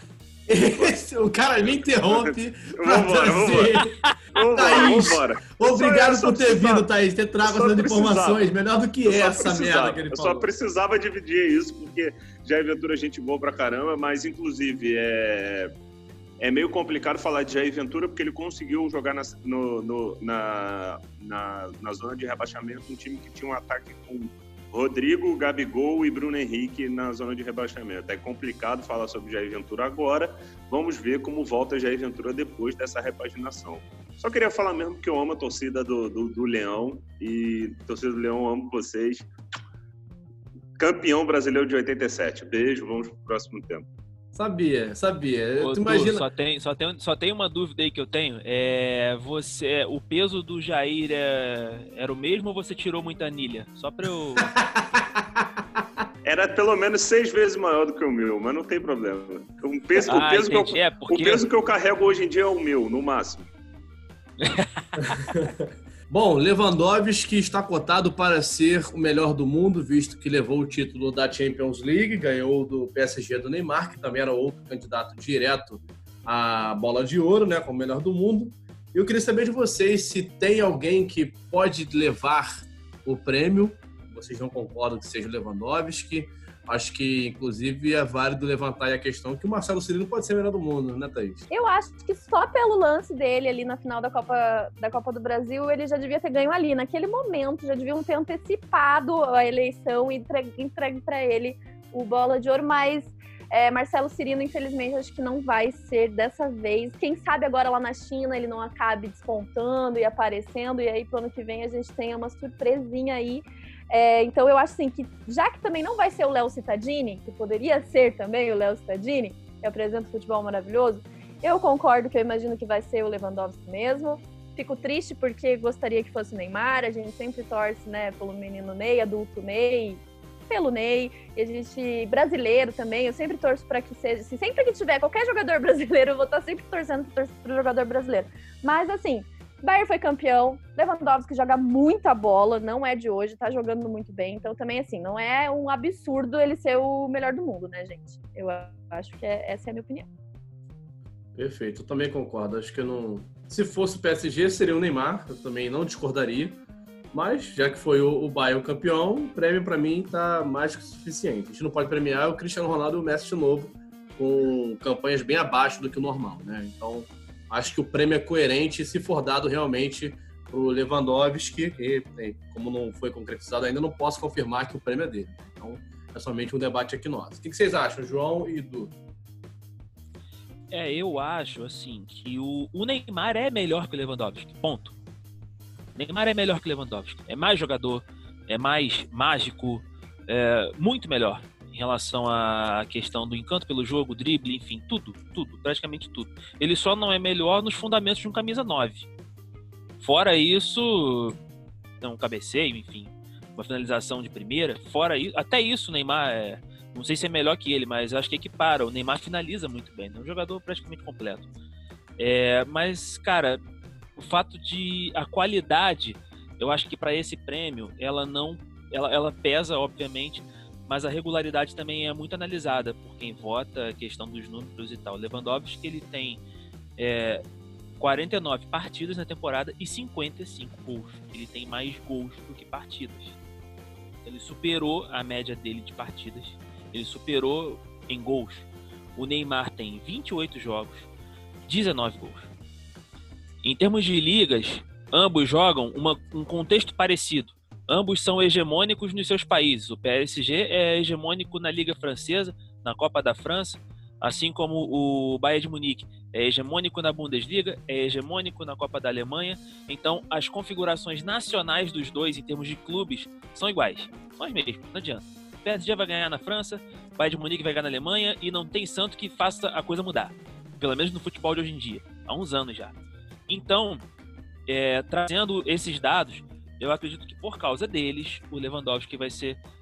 Esse- o cara me interrompe Vambora, trazer. Vambora, Thaís, vambora. Obrigado Eu só- por eu ter só vindo, Thaís. Ter trago eu só essas precisava. informações. Melhor do que Eu só essa merda que ele Eu só falou. precisava dividir isso, porque Jair Ventura é gente boa pra caramba, mas inclusive é, é meio complicado falar de Jair Ventura porque ele conseguiu jogar na, no- no- na, na, na zona de rebaixamento um time que tinha um ataque com Rodrigo, Gabigol e Bruno Henrique na zona de rebaixamento. É complicado falar sobre Jair Ventura agora. Vamos ver como volta Jair Ventura depois dessa repaginação. Só queria falar mesmo que eu amo a torcida do, do, do Leão e torcida do Leão, amo vocês. Campeão brasileiro de 87. Beijo, vamos pro próximo tempo. Sabia, sabia. Ô, tu imagina. só, tem, só, tem, só tem uma dúvida aí que eu tenho. É, você, o peso do Jair é, era o mesmo ou você tirou muita anilha? Só pra eu. Era pelo menos seis vezes maior do que o meu, mas não tem problema. O peso, o Ah, peso, que, eu, É, o porque- peso que eu carrego hoje em dia é o meu, no máximo. Bom, Lewandowski está cotado para ser o melhor do mundo, visto que levou o título da Champions League, ganhou do PSG do Neymar, que também era outro candidato direto à bola de ouro, né, como melhor do mundo. Eu queria saber de vocês se tem alguém que pode levar o prêmio. Vocês não concordam que seja o Lewandowski? Acho que, inclusive, é válido levantar a questão que o Marcelo Cirino pode ser o melhor do mundo, né, Thaís? Eu acho que só pelo lance dele ali na final da Copa, da Copa do Brasil, ele já devia ter ganho ali. Naquele momento, já deviam ter antecipado a eleição e entregue para ele o bola de ouro, mas é, Marcelo Cirino, infelizmente, acho que não vai ser dessa vez. Quem sabe agora lá na China ele não acabe despontando e aparecendo, e aí pro ano que vem a gente tenha uma surpresinha aí é, então eu acho assim que, já que também não vai ser o Léo Cittadini, que poderia ser também o Léo Cittadini, que apresenta o futebol maravilhoso, eu concordo que eu imagino que vai ser o Lewandowski mesmo. Fico triste porque gostaria que fosse o Neymar, a gente sempre torce, né, pelo menino Ney, adulto Ney, pelo Ney, e a gente brasileiro também, eu sempre torço para que seja, se sempre que tiver qualquer jogador brasileiro, eu vou estar sempre torcendo para o jogador brasileiro. Mas assim, Bayern foi campeão, Lewandowski joga muita bola, não é de hoje, tá jogando muito bem. Então também assim, não é um absurdo ele ser o melhor do mundo, né, gente? Eu acho que é, essa é a minha opinião. Perfeito, eu também concordo. Acho que não. Se fosse o PSG, seria o Neymar, eu também não discordaria. Mas, já que foi o, o Bayern campeão, o prêmio para mim tá mais que suficiente. A gente não pode premiar o Cristiano Ronaldo e o Messi de novo, com campanhas bem abaixo do que o normal, né? Então, acho que o prêmio é coerente se for dado realmente para o Lewandowski, que, como não foi concretizado ainda, não posso confirmar que o prêmio é dele. Então, é somente um debate aqui nosso. O que vocês acham, João e Edu? É, eu acho, assim, que o, o Neymar é melhor que o Lewandowski, ponto. Neymar é melhor que o Lewandowski. É mais jogador, é mais mágico, é muito melhor em relação à questão do encanto pelo jogo, drible, enfim, tudo, tudo, praticamente tudo. Ele só não é melhor nos fundamentos de um camisa 9. Fora isso, um cabeceio, enfim, uma finalização de primeira. Fora isso, até isso o Neymar é, não sei se é melhor que ele, mas acho que equipara. O Neymar finaliza muito bem, é um jogador praticamente completo. É, mas, cara, o fato de a qualidade, eu acho que para esse prêmio, ela não, ela, ela pesa, obviamente, mas a regularidade também é muito analisada por quem vota, a questão dos números e tal. Lewandowski ele tem é, 49 partidas na temporada e 55 gols. Ele tem mais gols do que partidas. Ele superou a média dele de partidas. Ele superou em gols. O Neymar tem 28 jogos, 19 gols. Em termos de ligas, ambos jogam uma, um contexto parecido ambos são hegemônicos nos seus países. O PSG é hegemônico na Liga Francesa, na Copa da França, assim como o Bayern de Munique é hegemônico na Bundesliga, é hegemônico na Copa da Alemanha. Então, as configurações nacionais dos dois em termos de clubes são iguais. São as mesmas, não adianta. O PSG vai ganhar na França, o Bayern de Munique vai ganhar na Alemanha e não tem santo que faça a coisa mudar. Pelo menos no futebol de hoje em dia, há uns anos já. Então, é, trazendo esses dados, eu acredito que por causa deles, o Lewandowski vai ser